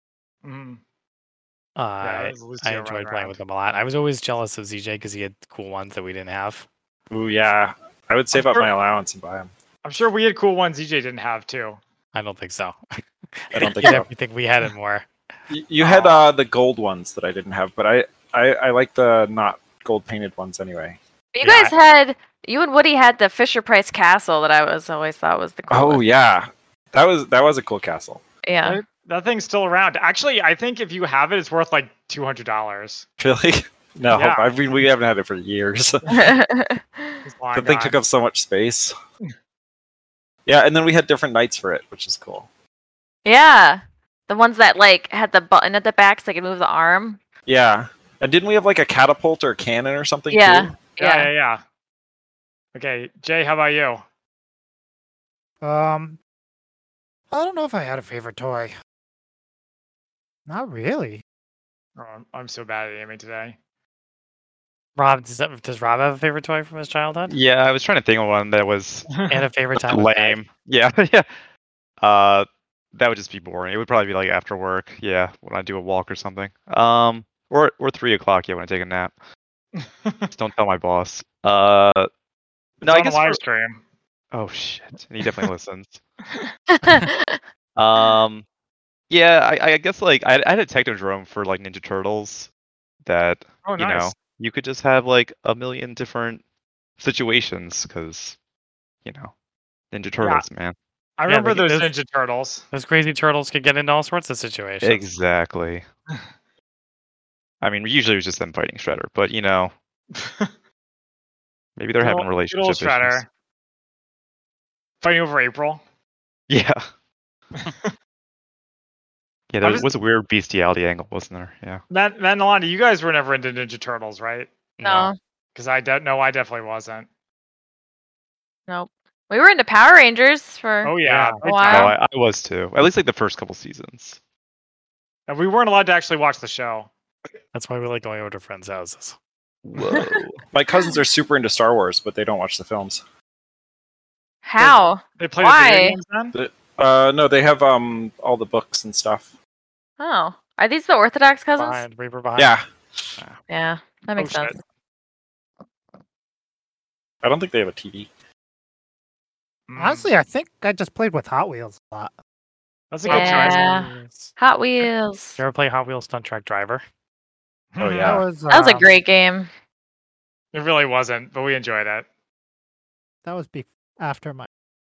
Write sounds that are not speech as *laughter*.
Mm. Uh, Yeah, it was Lucio I running enjoyed around. playing with them a lot. I was always jealous of ZJ because he had cool ones that we didn't have. Ooh yeah. I would save up my allowance and buy them. I'm sure we had cool ones EJ didn't have too. I don't think so. I *laughs* don't think You so. definitely think we had it more. Y- You had uh the gold ones that I didn't have, but I I, I like the not gold painted ones anyway. But you Yeah, guys had you and Woody had the Fisher Price castle that I was always thought was the coolest. Oh yeah. That was that was a cool castle. *laughs* yeah. Right? That thing's still around. Actually, I think if you have it, it's worth like two hundred dollars. Really? No, Yeah. I mean we haven't had it for years. *laughs* *laughs* the thing took up so much space. yeah, and then we had different nights for it, which is cool. yeah, the ones that like had the button at the back so they could move the arm. Yeah, and didn't we have like a catapult or a cannon or something? Yeah. too? Yeah, Yeah. yeah, yeah. Okay, Jay, how about you? Um, I don't know if I had a favorite toy. Not really. Oh, I'm- I'm so bad at aiming today. Rob, does, that, does Rob have a favorite toy from his childhood? Yeah, I was trying to think of one that was And a favorite time? with guys? lame. *laughs* Yeah, yeah. Uh, that would just be boring. It would probably be like after work. Yeah, when I do a walk or something. Um, or or three o'clock. Yeah, when I take a nap. Just don't tell my boss. Uh, It's no, I on a guess. live for- stream. oh shit, and he definitely listens. Yeah. Um, yeah, I, I guess like I, I had a Technodrome for like Ninja Turtles that Oh, you nice. know you could just have like a million different situations because you know Ninja Turtles, man. I Yeah, remember like, those those- Ninja Turtles. Those crazy turtles could get into all sorts of situations. Exactly. I mean, usually it was just them fighting Shredder, but *laughs* you know, maybe Good they're having ol- good relationship old issues. Shredder. Fighting over April. *laughs* Yeah. yeah, there just- was a weird bestiality angle, wasn't there? Yeah. Matt, Matt and Alana, you guys were never into Ninja Turtles, right? *laughs* no, Because I don't know, I definitely wasn't. we were into Power Rangers for. Oh yeah, Yeah. big Wow. Oh, time. I, I was too. At least like the first couple seasons. and we weren't allowed to actually watch the show. That's why we like going over to friends' houses. Whoa. My cousins are super into Star Wars, but they don't watch the films. How? They play the video Why? games then? Uh, no, they have um all the books and stuff. Oh, are these the Orthodox cousins? Behind, Reaper behind. Yeah, Yeah, that makes shit. sense. I don't think they have a TV. Mm, Honestly, I think I just played with Hot Wheels a lot. that's a good choice. Yeah. Hot Wheels. You ever play Hot Wheels Stunt Track Driver? Oh, yeah. That was, That was a uh, great game. It really wasn't, but we enjoyed it. That was be- after my.